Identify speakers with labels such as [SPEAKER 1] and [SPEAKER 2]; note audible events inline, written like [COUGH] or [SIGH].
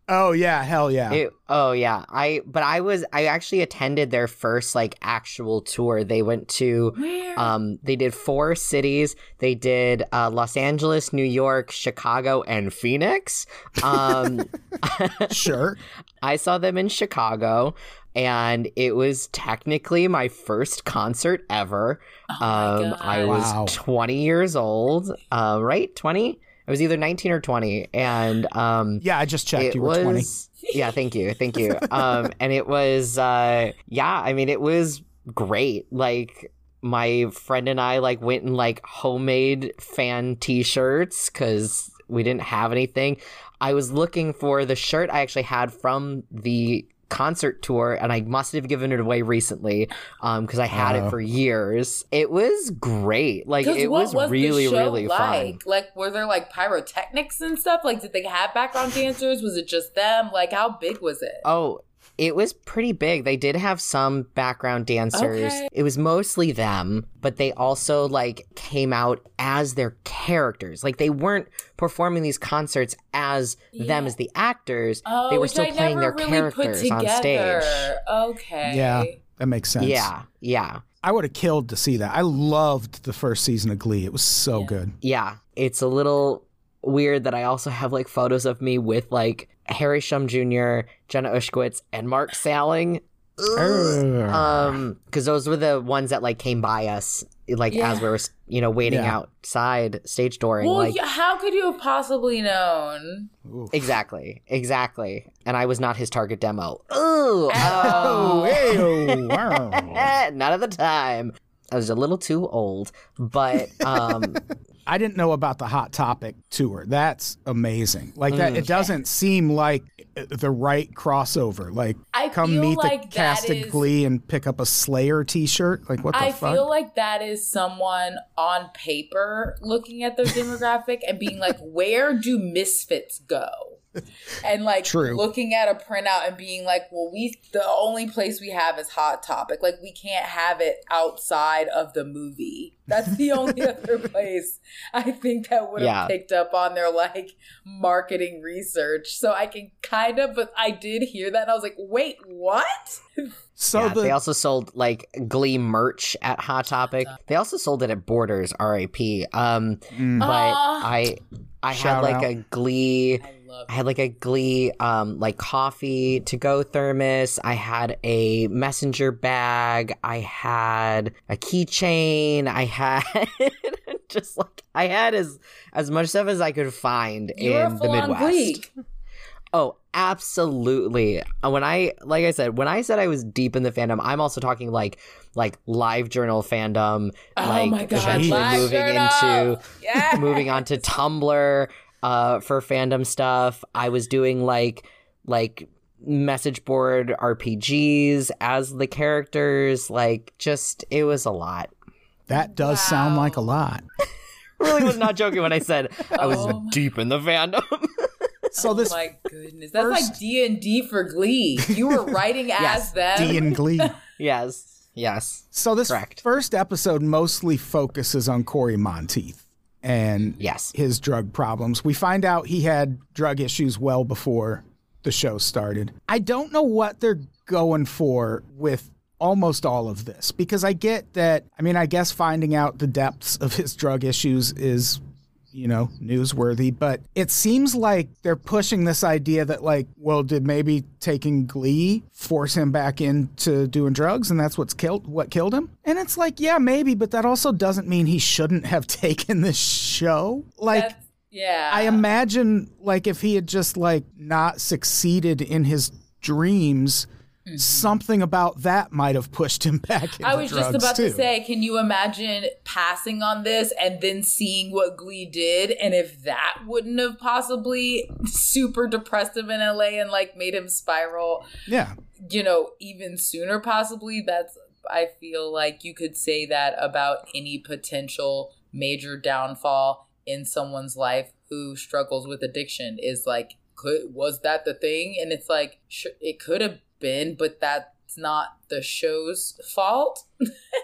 [SPEAKER 1] Oh yeah, hell yeah.
[SPEAKER 2] It, oh yeah. I but I was I actually attended their first like actual tour. They went to
[SPEAKER 3] Where?
[SPEAKER 2] um they did four cities. They did uh, Los Angeles, New York, Chicago, and Phoenix. Um [LAUGHS] [LAUGHS]
[SPEAKER 1] sure.
[SPEAKER 2] I saw them in Chicago and it was technically my first concert ever.
[SPEAKER 3] Oh my
[SPEAKER 2] um I was
[SPEAKER 1] Wow.
[SPEAKER 2] 20 years old. Uh right? 20? I was either 19 or 20 and um
[SPEAKER 1] Yeah, I just checked. you were
[SPEAKER 2] was
[SPEAKER 1] 20.
[SPEAKER 2] yeah thank you thank you [LAUGHS] um and it was uh yeah i mean it was great like my friend and i like went and like homemade fan t-shirts because we didn't have anything i was looking for the shirt i actually had from the concert tour and i must have given it away recently um because i had
[SPEAKER 1] Oh.
[SPEAKER 2] it for years it was great Like it was,
[SPEAKER 3] was
[SPEAKER 2] really
[SPEAKER 3] the show
[SPEAKER 2] really fun
[SPEAKER 3] like? Like, were there like pyrotechnics and stuff? Like, did they have background dancers? Was it just them? Like, how big was it?
[SPEAKER 2] Oh, it was pretty big. They did have some background dancers.
[SPEAKER 3] Okay.
[SPEAKER 2] It was mostly them, but they also like came out as their characters. Like they weren't performing these concerts as them as the actors.
[SPEAKER 3] Oh,
[SPEAKER 2] they were
[SPEAKER 3] which
[SPEAKER 2] still
[SPEAKER 3] I
[SPEAKER 2] playing their
[SPEAKER 3] never really put
[SPEAKER 2] characters on stage.
[SPEAKER 3] together. Okay.
[SPEAKER 1] Yeah, that makes sense.
[SPEAKER 2] Yeah, yeah.
[SPEAKER 1] I would have killed to see that. I loved the first season of Glee. It was so
[SPEAKER 3] Yeah.
[SPEAKER 1] good.
[SPEAKER 2] Yeah. It's a little weird that I also have like photos of me with like Harry Shum Jr., Jenna Ushkowitz, and Mark Salling.
[SPEAKER 1] Ugh.
[SPEAKER 2] Um, because those were the ones that like came by us, like
[SPEAKER 3] Yeah.
[SPEAKER 2] as we were, you know, waiting
[SPEAKER 1] Yeah.
[SPEAKER 2] outside stage dooring.
[SPEAKER 3] Well,
[SPEAKER 2] like
[SPEAKER 3] how could you have possibly known?
[SPEAKER 1] Oof.
[SPEAKER 2] exactly, exactly. And I was not his target demo. Ooh,
[SPEAKER 1] Oh, hey, oh, wow. [LAUGHS]
[SPEAKER 2] not at the time. I was a little too old, but um, [LAUGHS]
[SPEAKER 1] I didn't know about the Hot Topic tour. That's amazing. Like that,
[SPEAKER 2] Mm.
[SPEAKER 1] it doesn't seem like the right crossover. Like,
[SPEAKER 3] I
[SPEAKER 1] come meet
[SPEAKER 3] like
[SPEAKER 1] the cast of Glee and pick up a Slayer T-shirt. Like, what the
[SPEAKER 3] I
[SPEAKER 1] fuck?
[SPEAKER 3] feel like that is someone on paper looking at their demographic and being like, [LAUGHS] where do misfits go? And like
[SPEAKER 1] True.
[SPEAKER 3] looking at a printout and being like, well, we the only place we have is Hot Topic. Like we can't have it outside of the movie. That's the only [LAUGHS] other place I think that would have
[SPEAKER 2] Yeah.
[SPEAKER 3] picked up on their like marketing research. So I can kind of, but I did hear that and I was like, wait, what?
[SPEAKER 1] so
[SPEAKER 2] yeah,
[SPEAKER 1] the
[SPEAKER 2] they also sold like Glee merch at Hot Topic. They also sold it at Borders, R.A.P. Um,
[SPEAKER 1] Mm.
[SPEAKER 2] but
[SPEAKER 3] Aw.
[SPEAKER 2] I I had like
[SPEAKER 1] out.
[SPEAKER 2] a Glee.
[SPEAKER 3] I love
[SPEAKER 2] I had like a Glee, um, like coffee to go thermos. I had a messenger bag. I had a keychain. I had [LAUGHS] just like I had as as much stuff as I could find
[SPEAKER 3] You were
[SPEAKER 2] in the Midwest.
[SPEAKER 3] Gleek.
[SPEAKER 2] Oh, absolutely. Uh, When I like I said, when I said I was deep in the fandom, I'm also talking like like live journal fandom,
[SPEAKER 3] Oh
[SPEAKER 2] like
[SPEAKER 3] my god!
[SPEAKER 2] eventually
[SPEAKER 3] Black
[SPEAKER 2] moving
[SPEAKER 3] Journal!
[SPEAKER 2] into
[SPEAKER 3] Yes! [LAUGHS]
[SPEAKER 2] moving on to Tumblr uh, for fandom stuff. I was doing like like message board RPGs as the characters. Like just it was a lot.
[SPEAKER 1] that does sound like a lot. [LAUGHS]
[SPEAKER 2] Really was not joking when I said I was [LAUGHS]
[SPEAKER 3] Oh
[SPEAKER 2] deep in the fandom.
[SPEAKER 1] So
[SPEAKER 3] oh
[SPEAKER 1] this [LAUGHS]
[SPEAKER 3] my goodness, that's
[SPEAKER 1] first-
[SPEAKER 3] like D and D for Glee. You were [LAUGHS] writing
[SPEAKER 2] Yes,
[SPEAKER 3] as them.
[SPEAKER 1] D and Glee. [LAUGHS]
[SPEAKER 2] yes. Yes.
[SPEAKER 1] So this
[SPEAKER 2] Correct.
[SPEAKER 1] first episode mostly focuses on Cory Monteith and
[SPEAKER 2] Yes.
[SPEAKER 1] his drug problems. We find out he had drug issues well before the show started. I don't know what they're going for with almost all of this because I get that. I mean, I guess finding out the depths of his drug issues is. You know, newsworthy, but it seems like they're pushing this idea that, like, well, did maybe taking Glee force him back into doing drugs, and that's what's killed what killed him? And it's like, yeah, maybe, but that also doesn't mean he shouldn't have [LAUGHS] taken this show. Like,
[SPEAKER 3] That's- yeah,
[SPEAKER 1] I imagine like if he had just like not succeeded in his dreams, something about that might have pushed him [LAUGHS] back
[SPEAKER 3] Mm-hmm. I was just about
[SPEAKER 1] too.
[SPEAKER 3] to say, can you imagine passing on this and then seeing what Glee did, and if that wouldn't have possibly super depressed him in LA and like made him spiral,
[SPEAKER 1] Yeah.
[SPEAKER 3] you know, even sooner possibly? That's I feel like you could say that about any potential major downfall in someone's life who struggles with addiction is like could was that the thing and it's like sh- it could have been but that's not the show's fault [LAUGHS]